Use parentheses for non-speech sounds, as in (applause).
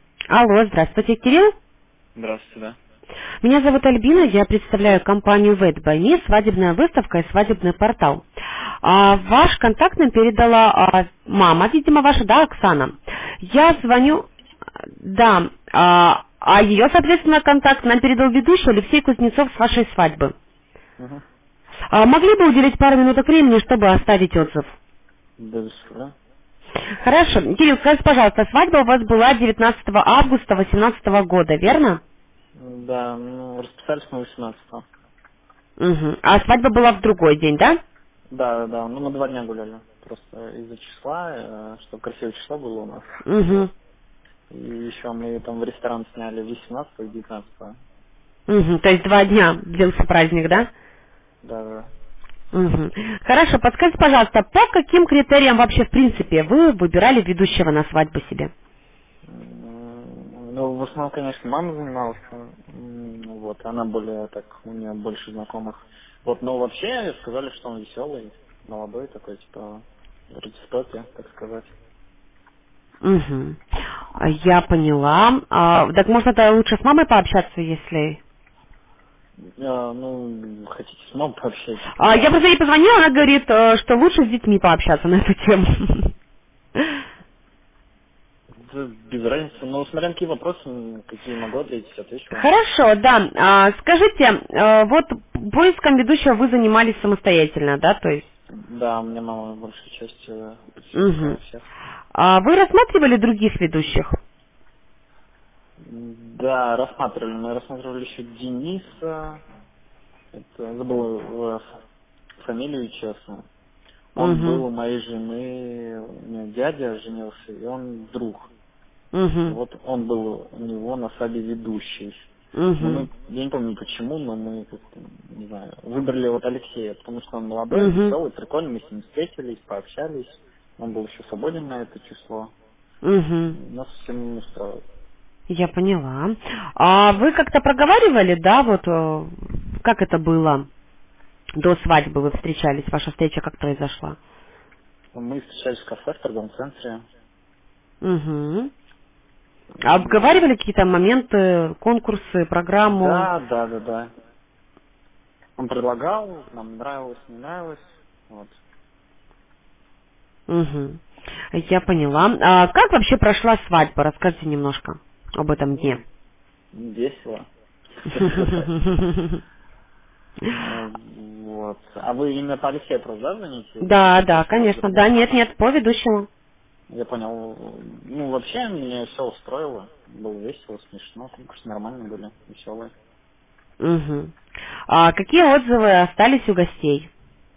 Алло, здравствуйте, Кирилл. Здравствуйте, да. Меня зовут Альбина, я представляю компанию «Вэтбайни», свадебная выставка и свадебный портал. А, ваш контакт нам передала а, мама, видимо, ваша, да, Оксана? Я звоню, да, а, а ее, соответственно, контакт нам передал ведущий Алексей Кузнецов с вашей свадьбы. Угу. А, могли бы уделить пару минуток времени, чтобы оставить отзыв? Без фра. Хорошо. Кирилл, скажите, пожалуйста, свадьба у вас была 19 августа 2018 года, верно? Да, ну, расписались мы 18 -го. Угу. А свадьба была в другой день, да? Да, да, да. Ну, мы два дня гуляли. Просто из-за числа, чтобы красивое число было у нас. Угу. И еще мы там в ресторан сняли 18 и 19 Да, Угу. То есть два дня длился праздник, да? да, да. Угу. Хорошо, подскажите, пожалуйста, по каким критериям вообще, в принципе, вы выбирали ведущего на свадьбу себе? М, Ну, в основном, конечно, мама занималась. м, Вот, она более так, у нее больше знакомых. Вот, но вообще сказали, что он веселый, молодой такой, типа, вроде спорте, так сказать. Угу. Я поняла. А, так может это лучше с мамой пообщаться, если... А, ну, хотите с мамой пообщаться? А, я просто ей позвонила, она говорит, э, что лучше с детьми пообщаться на эту тему. Да, без разницы, но смотря на какие вопросы, м, какие могу ответить, отвечу. Хорошо, да. А, скажите, э, вот поиском ведущего вы занимались самостоятельно, да, то есть? Да, у меня мама большую часть э, Мгм. всех. А вы рассматривали других ведущих? М, Да, рассматривали. Мы рассматривали еще Дениса. Это забыл его ф- фамилию, честно. Он Мгм. был у моей жены, у меня дядя женился, и он друг. Угу. Вот он был у него на свадьбе ведущий. Ну, Угу. мы- я не помню почему, но мы, как-то, не знаю, выбрали вот Алексея, потому что он молодой, Мгм. веселый, прикольный, мы с ним встретились, пообщались. Он был еще свободен на это число. Угу. Нас всем устроил. Я поняла. А вы как-то проговаривали, да, вот э, как это было? До свадьбы вы встречались, ваша встреча как произошла? Мы встречались в кафе в торговом центре. Угу. А Обговаривали какие-то моменты, конкурсы, программу? Да, да, да, да. Он предлагал, нам нравилось, не нравилось. Вот. Угу. Я поняла. А как вообще прошла свадьба? Расскажите немножко об этом дне. (laughs) Весело. Вот. А вы именно по Алексею просто, да, звоните? Да, да, конечно. Да, нет, нет, по ведущему. Я понял. Ну, вообще, меня все устроило. Было весело, смешно. Конкурсы нормально были, веселые. Угу. А какие отзывы остались у гостей?